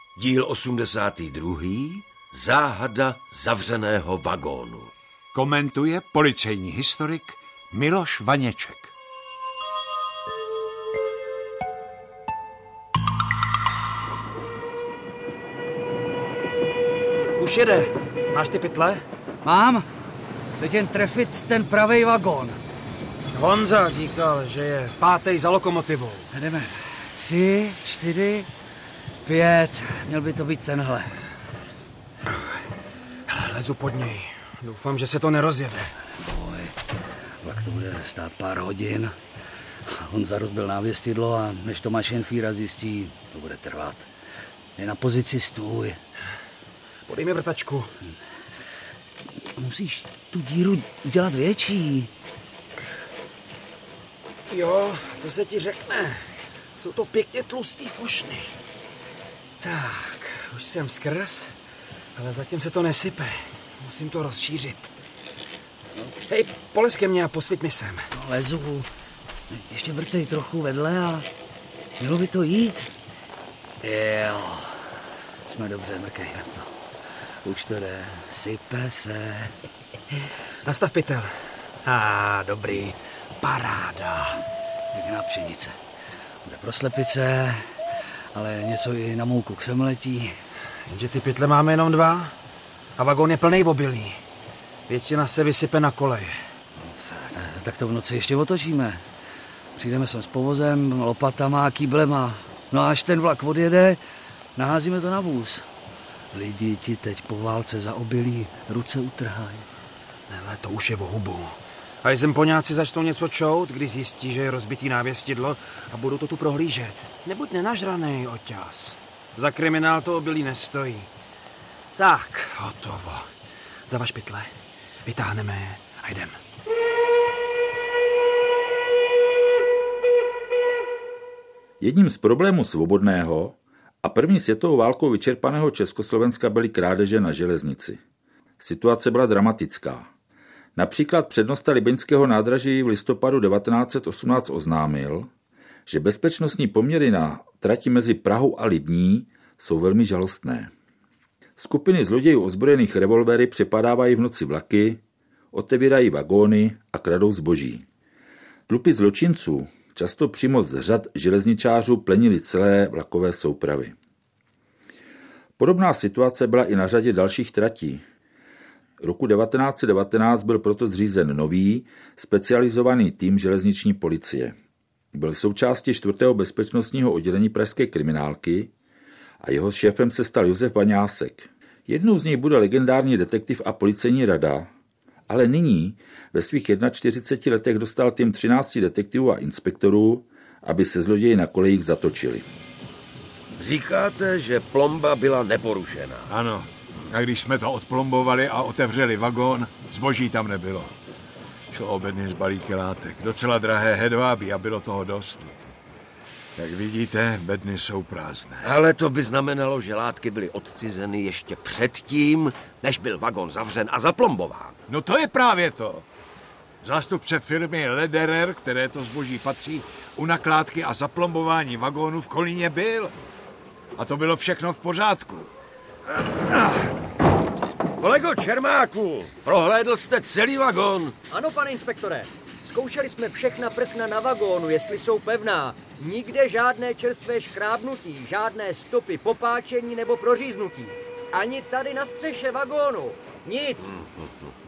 Díl 82. Záhada zavřeného vagónu. Komentuje policejní historik Miloš Vaněček. Už jede. Máš ty pytle? Mám. Teď jen trefit ten pravý vagón. Honza říkal, že je pátý za lokomotivou. Jdeme. Tři, čtyři, pět. Měl by to být tenhle. Hele, lezu pod něj. Doufám, že se to nerozjede. Boj. Vlak to bude stát pár hodin. Honza rozbil návěstidlo a než to mašinfíra zjistí, to bude trvat. Je na pozici stůj. Podej mi vrtačku. Musíš tu díru udělat větší. Jo, to se ti řekne. Jsou to pěkně tlustý fušny. Tak, už jsem skrz, ale zatím se to nesype. Musím to rozšířit. Hej, poles ke mně a posvěť mi sem. No, lezu. Ještě vrtej trochu vedle a mělo by to jít. Jo, jsme dobře, mrkej na to. Už to jde, sype se. Nastav pytel. A ah, dobrý, paráda. Pěkná pšenice. Bude pro slepice, ale něco i na mouku k semletí. Jenže ty pytle máme jenom dva a vagón je plný obilí. Většina se vysype na kolej. Tak to v noci ještě otočíme. Přijdeme sem s povozem, lopatama a kýblema. No a až ten vlak odjede, naházíme to na vůz. Lidi ti teď po válce za obilí ruce utrhají. Ale to už je o hubu. A zempoňáci začnou něco čout, když zjistí, že je rozbitý návěstidlo a budou to tu prohlížet. Nebuď nenažraný, oťas. Za kriminál to obilí nestojí. Tak, hotovo. Zavaž pytle, vytáhneme je a jdem. Jedním z problémů svobodného a první světovou válkou vyčerpaného Československa byly krádeže na železnici. Situace byla dramatická. Například přednosta Libeňského nádraží v listopadu 1918 oznámil, že bezpečnostní poměry na trati mezi Prahou a Libní jsou velmi žalostné. Skupiny zlodějů ozbrojených revolvery přepadávají v noci vlaky, otevírají vagóny a kradou zboží. Tlupy zločinců, často přímo z řad železničářů, plenili celé vlakové soupravy. Podobná situace byla i na řadě dalších tratí, roku 1919 byl proto zřízen nový, specializovaný tým železniční policie. Byl součástí 4. bezpečnostního oddělení pražské kriminálky a jeho šéfem se stal Josef Baňásek. Jednou z nich bude legendární detektiv a policejní rada, ale nyní ve svých 41 letech dostal tým 13 detektivů a inspektorů, aby se zloději na kolejích zatočili. Říkáte, že plomba byla neporušená. Ano, a když jsme to odplombovali a otevřeli vagón, zboží tam nebylo. Šlo o bedny z balíky látek. Docela drahé hedvábí a bylo toho dost. Jak vidíte, bedny jsou prázdné. Ale to by znamenalo, že látky byly odcizeny ještě předtím, než byl vagón zavřen a zaplombován. No to je právě to. Zástupce firmy Lederer, které to zboží patří, u nakládky a zaplombování vagónu v Kolíně byl. A to bylo všechno v pořádku. Kolego Čermáku, prohlédl jste celý vagón? Ano, pane inspektore. Zkoušeli jsme všechna prkna na vagónu, jestli jsou pevná. Nikde žádné čerstvé škrábnutí, žádné stopy popáčení nebo proříznutí. Ani tady na střeše vagónu. Nic.